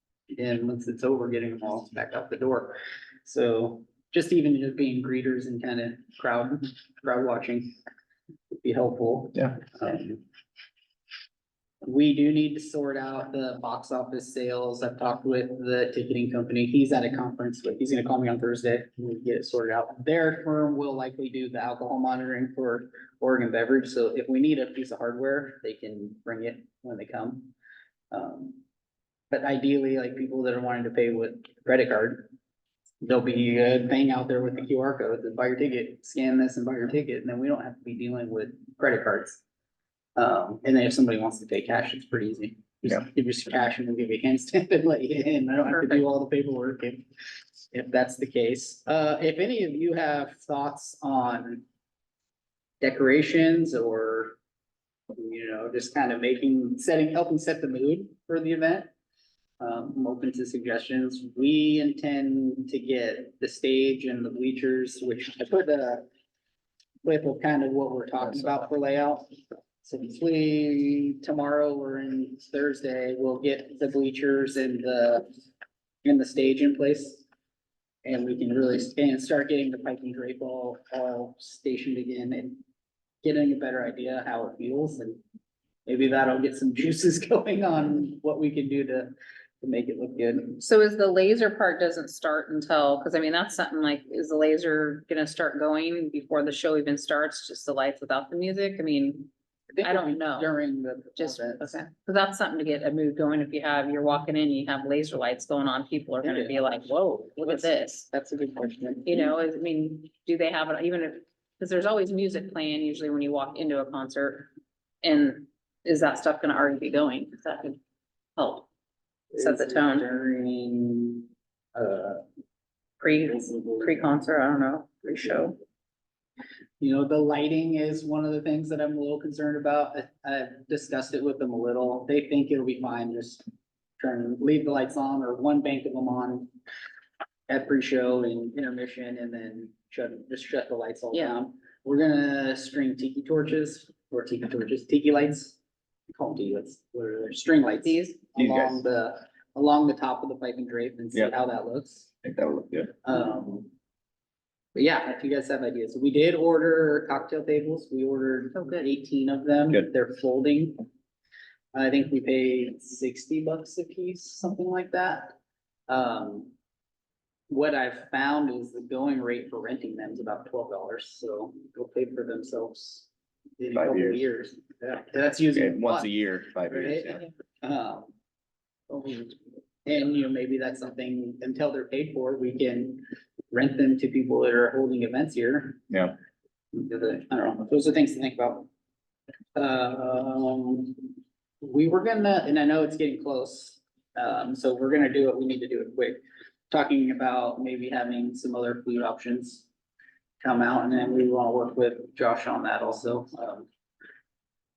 and once it's over, getting them all back out the door. So just even just being greeters and kind of crowd, crowd watching would be helpful. Yeah. Um, we do need to sort out the box office sales. I've talked with the ticketing company. He's at a conference, but he's gonna call me on Thursday. and We can get it sorted out. Their firm will likely do the alcohol monitoring for Oregon Beverage, so if we need a piece of hardware, they can bring it when they come. Um, but ideally, like people that are wanting to pay with credit card, there'll be a thing out there with the QR code, that buy your ticket, scan this and buy your ticket, and then we don't have to be dealing with credit cards. Um, and then if somebody wants to pay cash, it's pretty easy. Yeah. Just Give you some cash and we'll give you a hand stamp and let you in. I don't have to do all the paperwork if, if that's the case. Uh, if any of you have thoughts on decorations or, you know, just kind of making, setting, helping set the mood for the event. Um, I'm open to suggestions. We intend to get the stage and the bleachers, which I put a clip of kind of what we're talking about for layout. So we, tomorrow or in Thursday, we'll get the bleachers and the, and the stage in place. And we can really, and start getting the pike and drape all, all stationed again and getting a better idea how it feels and maybe that'll get some juices going on what we can do to, to make it look good. So is the laser part doesn't start until, cause I mean, that's something like, is the laser gonna start going before the show even starts, just the lights without the music? I mean, think I don't know. During the. just, okay, performance. cause that's something to get a mood going. If you have, you're walking in, you have laser lights going on, people are gonna be like, whoa, look at this. That's a good question. You know, I mean, do they have, it even if, cause there's always music playing usually when you walk into a concert. And is that stuff gonna already be going? 'Cause that could help set the Is it tone. During, uh. pre, pre-concert, I don't know, pre-show. You know, the lighting is one of the things that I'm a little concerned about. I- I've discussed it with them a little. They think it'll be fine, just turn, leave the lights on or one bank of them on at pre-show and intermission and then shut, just shut the lights all Yeah. down. We're gonna string tiki torches or tiki torches, tiki lights. We Call them tiki lights, or string lights. These? These guys. Along the, along the top of the pipe and drape and see Yeah. how that looks. think that would look good. Um. But yeah, if you guys have ideas, we did order cocktail tables, we ordered Oh, good. eighteen of them, Good. they're folding. I think we paid sixty bucks a piece, something like that. Um. What I've found is the going rate for renting them is about twelve dollars, so they'll pay for themselves. In a Five couple of years. years, Yeah, that's Yeah, using. once a one. year, five years, yeah. Right? Um, And, you know, maybe that's something, until they're paid for, we can rent them to people that are holding events here. Yeah. I don't know, those are things to think about. Um, we were gonna, and I know it's getting close, um, so we're gonna do it, we need to do it quick. Talking about maybe having some other food options come out, and then we wanna work with Josh on that also, um.